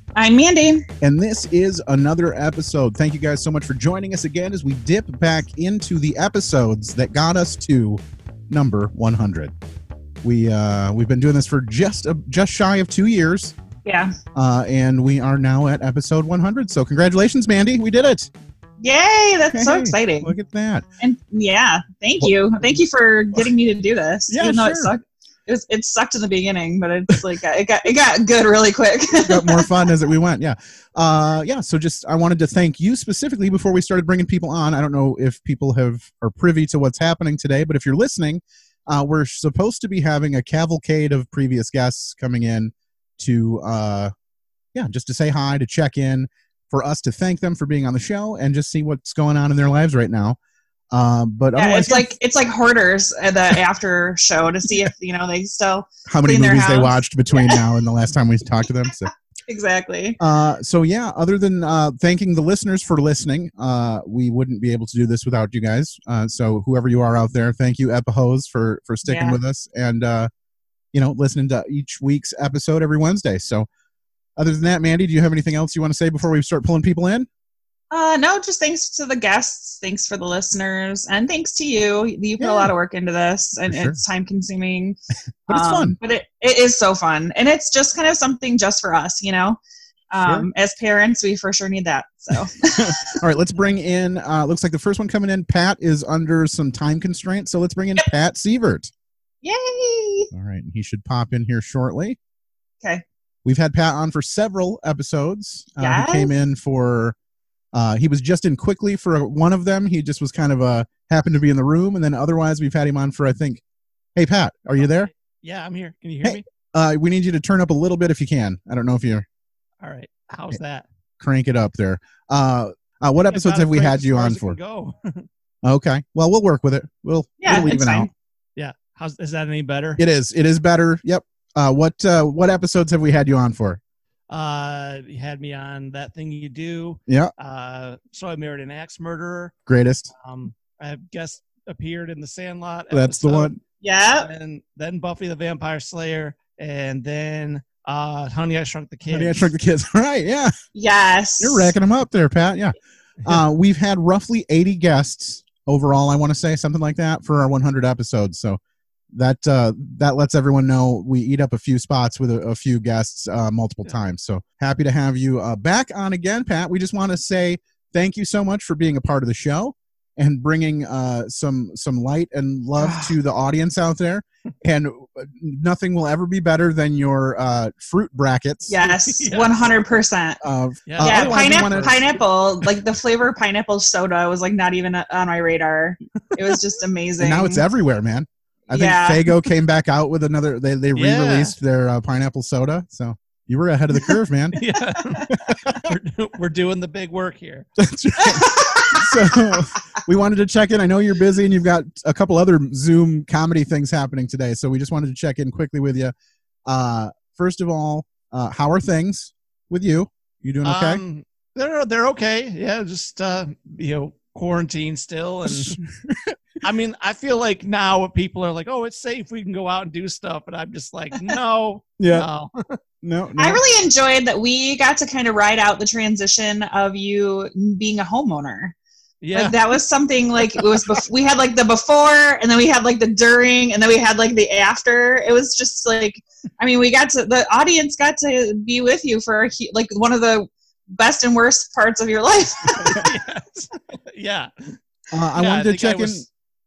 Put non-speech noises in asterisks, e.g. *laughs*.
I'm Mandy. and this is another episode. Thank you guys so much for joining us again as we dip back into the episodes that got us to number 100. We uh, we've been doing this for just a, just shy of two years, Yeah. uh, and we are now at episode 100. So congratulations, Mandy, we did it! Yay, that's so Hey, exciting. Look at that. And yeah, thank you. Thank you for getting me to do this. Yeah, even though it sure. sucked. It, was, it sucked in the beginning, but it's like uh, it got it got good really quick. *laughs* got more fun as we went. Yeah. Uh, yeah. So just, I wanted to thank you specifically before we started bringing people on. I don't know if people have are privy to what's happening today, but if you're listening, uh, we're supposed to be having a cavalcade of previous guests coming in to, uh, yeah, just to say hi, to check in, for us to thank them for being on the show and just see what's going on in their lives right now. Um, but yeah, otherwise, it's like it's like hoarders at the after show to see if you know they still how many in their movies they house. watched between now and the last time we talked to them. So. exactly. Uh, so yeah, other than uh, thanking the listeners for listening, uh, we wouldn't be able to do this without you guys. Uh, so whoever you are out there, thank you, Epihose, for for sticking Yeah. with us and uh, you know listening to each week's episode every Wednesday. So other than that, Mandy, do you have anything else you want to say before we start pulling people in? Uh, no, just thanks to the guests, thanks for the listeners, and thanks to you. You put Yeah. a lot of work into this, and For sure. it's time consuming. *laughs* But it's Um, fun. But it, it is so fun. And it's just kind of something just for us, you know? Um, As parents, we for sure need *laughs* that. So, All right, let's bring in. Uh, looks like the first one coming in, Pat, is under some time constraint, so let's bring in Pat Sievert. yay! All right, and he should pop in here shortly. Okay. We've had Pat on for several episodes. Uh, he came Yes. in for. Uh, he was just in quickly for one of them. He just was kind of uh, happened to be in the room, and then otherwise we've had him on for I think. Hey Pat, are you there? Yeah, I'm here. Can you hear Hey. me? Uh, we need you to turn up a little bit if you can. I don't know if you All right. How's that? crank it up there. Uh, uh, what Yeah, episodes about have we as had as you far on as it can for? Go. *laughs* Okay, well we'll work with it. We'll Yeah, we'll it's even out. fine. yeah. How's is that any better? It is. It is better. Yep. Uh, what uh, what episodes have we had you on for? Uh, you had me on that thing you do. Yeah. Uh, so I married an axe murderer. Greatest. Um, I have guest appeared in the Sandlot. That's the episode, one. Yeah. And then Buffy the Vampire Slayer, and then uh, Honey I Shrunk the Kids. Honey, I Shrunk the Kids. *laughs* All right. Yeah. Yes. You're racking them up there, Pat. Yeah. Uh, we've had roughly 80 guests overall, I want to say, something like that, for our 100 episodes. So that uh, that lets everyone know we eat up a few spots with a, a few guests uh, multiple Yeah. times. So happy to have you uh, back on again, Pat. We just want to say thank you so much for being a part of the show and bringing uh, some some light and love to the audience out there. And uh, nothing will ever be better than your uh, fruit brackets. Yes. Yeah. 100%. Of Yeah. Uh, yeah, otherwise we pineapple, wanna- *laughs* pineapple, like the flavor of pineapple soda was like not even on my radar. It was just amazing. And now it's everywhere, man. I think Yeah. Fago came back out with another. They they Yeah. re-released their uh, pineapple soda. So you were ahead of the *laughs* curve, man. *laughs* yeah. *laughs* we're, we're doing the big work here. That's right. so we wanted to check in. I know you're busy and you've got a couple other Zoom comedy things happening today. So we just wanted to check in quickly with you. Uh, first of all, uh, how are things with you? You doing okay? Um, they're they're okay. Yeah, just uh, you know, quarantine still, *laughs* and I mean, I feel like now people are like, "Oh, it's safe. We can go out and do stuff," and I'm just like, "No, *laughs* yeah. no, *laughs* No. no. I really enjoyed that we got to kind of ride out the transition of you being a homeowner. yeah, Like that was something like it was bef- we had like the before and then we had like the during and then we had like the after. It was just like I mean we got to the audience got to be with you for a hu- like one of the best and worst parts of your *laughs* life. *laughs* Yes. yeah." Uh, I Yeah, wanted to think I check Oh. was-